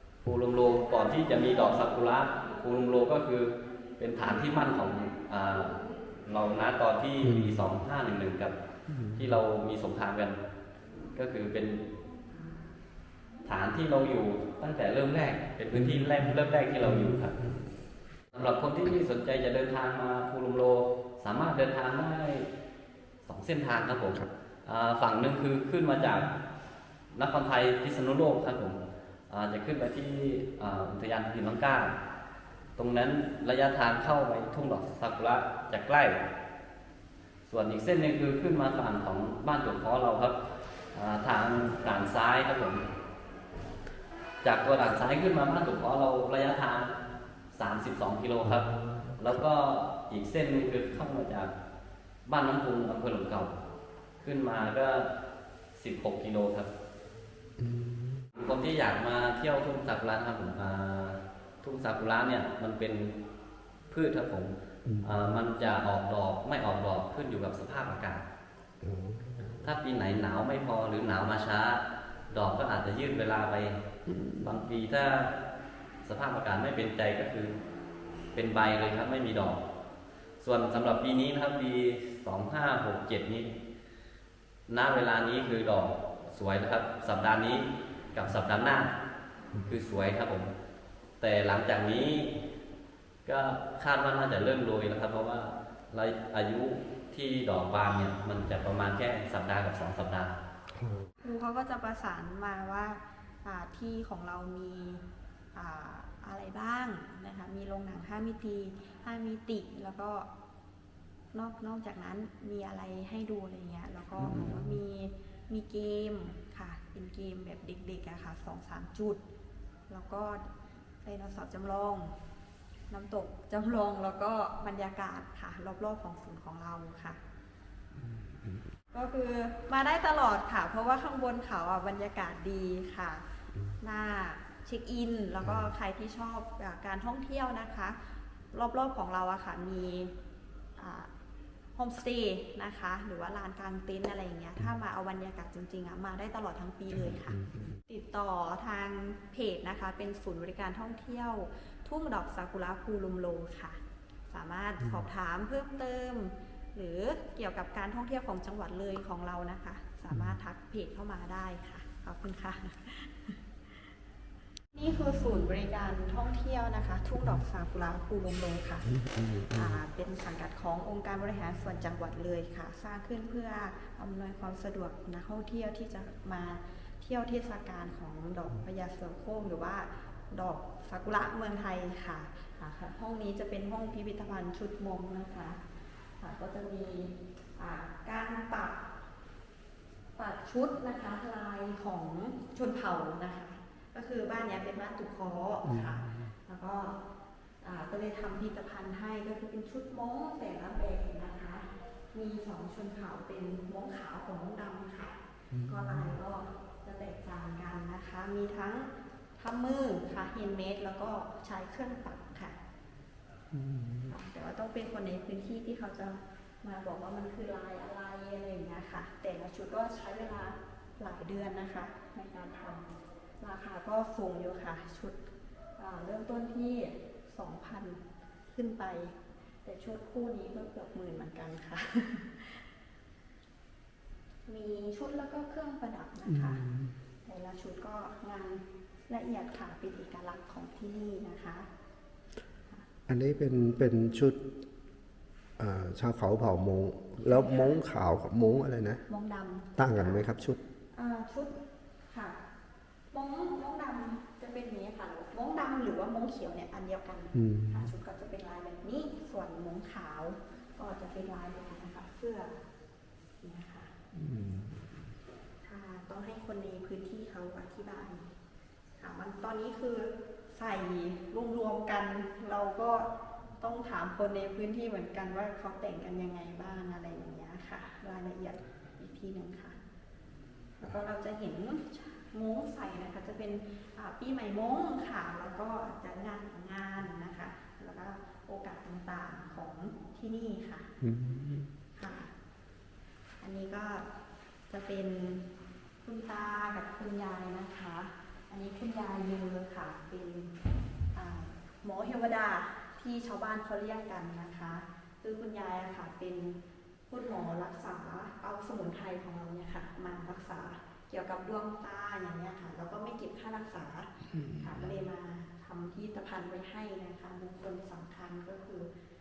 ภูลมโลก่อนที่จะมีดอกซากุระภูลมโลก็คือเป็นฐานที่มั่นของอ่าเรานะตอนที่ปีสองห้าหนึ่งหนึ่งกับ ที่เรามีสงครามกัน ก็คือเป็นฐานที่เราอยู่ตั้งแต่เริ่มแรก เป็นพื้นที่แรกเริ่มแรกที่เราอยู่ครับสำหรับคนที่สนใจจะเดินทางมาภูลมโล สามารถเดินทางได้สองเส้นทางครับผมอ่าฝั่งหนึ่งคือขึ้นมาจากนครไทยพิษณุโลกครับผมอ่าจะขึ้นไปที่อ่าอุทยานหินลังกาตรงนั้นระยะทางเข้าไปทุ่งดอกซากุระจะใกล้ ส่วนอีกเส้นหนึงคือขึ้นมาฝั่งของบ้านจุดเพาะเราครับอ่า ทางด่านซ้ายครับผม จากตัวด่านซ้ายขึ้นมาบ้านจุดเพาะเราระยะทาง 32 กิโลครับ แล้วก็อีกเส้นนึงคือเข้ามาจากบ้านน้ำพุงอำเภอหลมเก่า ขึ้นมาก็ 16 กิโลครับคนที่อยากมาเที่ยวทุ่งซากุระนครับผมอ่าทุ่งซากุระเนี่ยมันเป็นพืชครับผมมันจะออกดอกไม่ออกดอกขึ้นอยู่กับสภาพอากาศ ถ้าปีไหนหนาวไม่พอหรือหนาวมาช้า ดอกก็อาจจะยืดเวลาไป บางปีถ้าสภาพอากาศไม่เป็นใจก็คือ เป็นใบเลยครับ ไม่มีดอก ส่วนสำหรับปีนี้นะครับปีสองห้าหกเจ็ดนี้ณเวลานี้คือดอกสวยนะครับ สัปดาห์นี้กับสัปดาห์หน้า คือสวยครับผม แต่หลังจากนี้ก็คาดว่าน่าจะเริ่มโรยแล้วครับ เพราะว่าอายุ ที่ดอกบานเนี่ยมันจะประมาณแค่สัปดาห์กับสองสัปดาห์ ครูเขาก็จะประสานมาว่าอ่าที่ของเรามีอ่าอะไรบ้างนะคะมีโรงหนัง5มิติ5มิติแล้วก็นอกนอกจากนั้นมีอะไรให้ดูอะไรเงี้ยแล้วก็บอกว่ามีมีเกมค่ะ เป็นเกมแบบเด็กๆอะค่ะสองสามจุด แล้วก็ไดโนเสาร์จำลอง น้ำตกจำลองแล้วก็บรรยากาศค่ะ รอบๆของศูนย์ของเราค่ะ ก็คือมาได้ตลอดค่ะ เพราะว่าข้างบนเขาอะบรรยากาศดีค่ะน่าเช็คอิน แล้วก็ใครที่ชอบอ่าการท่องเที่ยวนะคะ รอบๆของเราอะค่ะมีโฮมสเตย์นะคะ หรือว่าลานกลางเต็นท์อะไรอย่างเงี้ย ถ้ามาเอาบรรยากาศจริงๆอะมาได้ตลอดทั้งปีเลยค่ะ ติดต่อทางเพจนะคะ เป็นศูนย์บริการท่องเที่ยว ทุ่งดอกซากุระภูลุมโลค่ะ สามารถสอบถามเพิ่มเติม หรือเกี่ยวกับการท่องเที่ยวของจังหวัดเลยของเรานะคะ สามารถทักเพจเข้ามาได้ค่ะ ขอบคุณค่ะ นี่คือศูนย์บริการท่องเที่ยวนะคะ ทุ่งดอกซากุระภูลมโลค่ะอ่าเป็นสังกัดขององค์การบริหารส่วนจังหวัดเลยค่ะ สร้างขึ้นเพื่ออำนวยความสะดวกนักท่องเที่ยวที่จะมาเที่ยวเทศกาลของดอกพญาเสือโคร่งหรือว่า ดอกซากุระเมืองไทยค่ะอ่าค่ะ ห้องนี้จะเป็นห้องพิพิธภัณฑ์ชุดมงนะคะค่ะก็จะมีอ่าการปักปักชุดนะคะลายของชนเผ่านะคะ ก็คือบ้านเนี้ยเป็นบ้านตุกคอค่ะ แล้วก็อ่าก็เลยทำผลิตภัณฑ์ให้ก็คือเป็นชุดม้งแต่ละแบบนะคะ มีสองชนเผ่าเป็นม้งขาวกับม้งดำค่ะ ก็ลายก็จะแตกต่างกันนะคะ มีทั้ง ทำมือค่ะเฮนเมดแล้วก็ใช้เครื่องปักค่ะอืมแต่ว่าต้องเป็นคนในพื้นที่ที่เขาจะมาบอกว่ามันคือลายอะไรอะไรอย่างเงี้ยค่ะ แต่ละชุดก็ใช้เวลาหลายเดือนนะคะ ในการทำราคาก็สูงอยู่ค่ะ ชุดอ่าเริ่มต้นที่ 2,000 ขึ้นไป แต่ชุดคู่นี้ก็เกือบหมื่นเหมือนกันค่ะ มีชุดแล้วก็เครื่องประดับอืนะคะมแต่ละชุดก็งาน ละเอียดค่ะเป็นเอกลักษณ์ของที่นี่นะคะ อันนี้เป็นเป็นชุดอ่าชาวเขาเผ่ามง แล้วมงขาวกับมงอะไรนะมองดำต่างกันไหมครับ ชุดอ่าชุดค่ะมงมงดำจะเป็นอย่างนี้ค่ะมงดำหรือว่ามงเขียวเนี่ยอันเดียวกันอืมค่ะชุดก็จะเป็นลายแบบนี้ ส่วนมงขาว ก็จะเป็นลายแบบนี้นะคะเสื้อเนี่ยค่ะอืมค่ะต้องให้คนในพื้นที่เขาอธิบาย ค่ะมันตอนนี้คือใส่รวมๆกัน เราก็ต้องถามคนในพื้นที่เหมือนกันว่าเขาแต่งกันยังไงบ้างอะไรอย่างเงี้ยค่ะ รายละเอียดอีกทีหนึ่งค่ะ แล้วก็เราจะเห็นม้งใส่นะคะจะเป็นอ่าปีใหม่ม้งค่ะ แล้วก็จะงานของงานนะคะ แล้วก็โอกาสต่างๆของที่นี่ค่ะอืมค่ะ อันนี้ก็จะเป็นคุณตากับคุณยายนะคะ อันนี้คุณยายยืนค่ะ เป็นอ่าหมอเทวดาที่ชาวบ้านเขาเรียกกันนะคะ คือคุณยายอะค่ะเป็นคุณหมอรักษาเอาสมุนไพรของเราเนี่ยค่ะ มารักษาเกี่ยวกับดวงตาอย่างเนี้ยค่ะ แล้วก็ไม่เก็บค่ารักษาค่ะก็เลยมาทำพิพิธภัณฑ์ไว้ให้นะคะบุคคลสำคัญก็คือ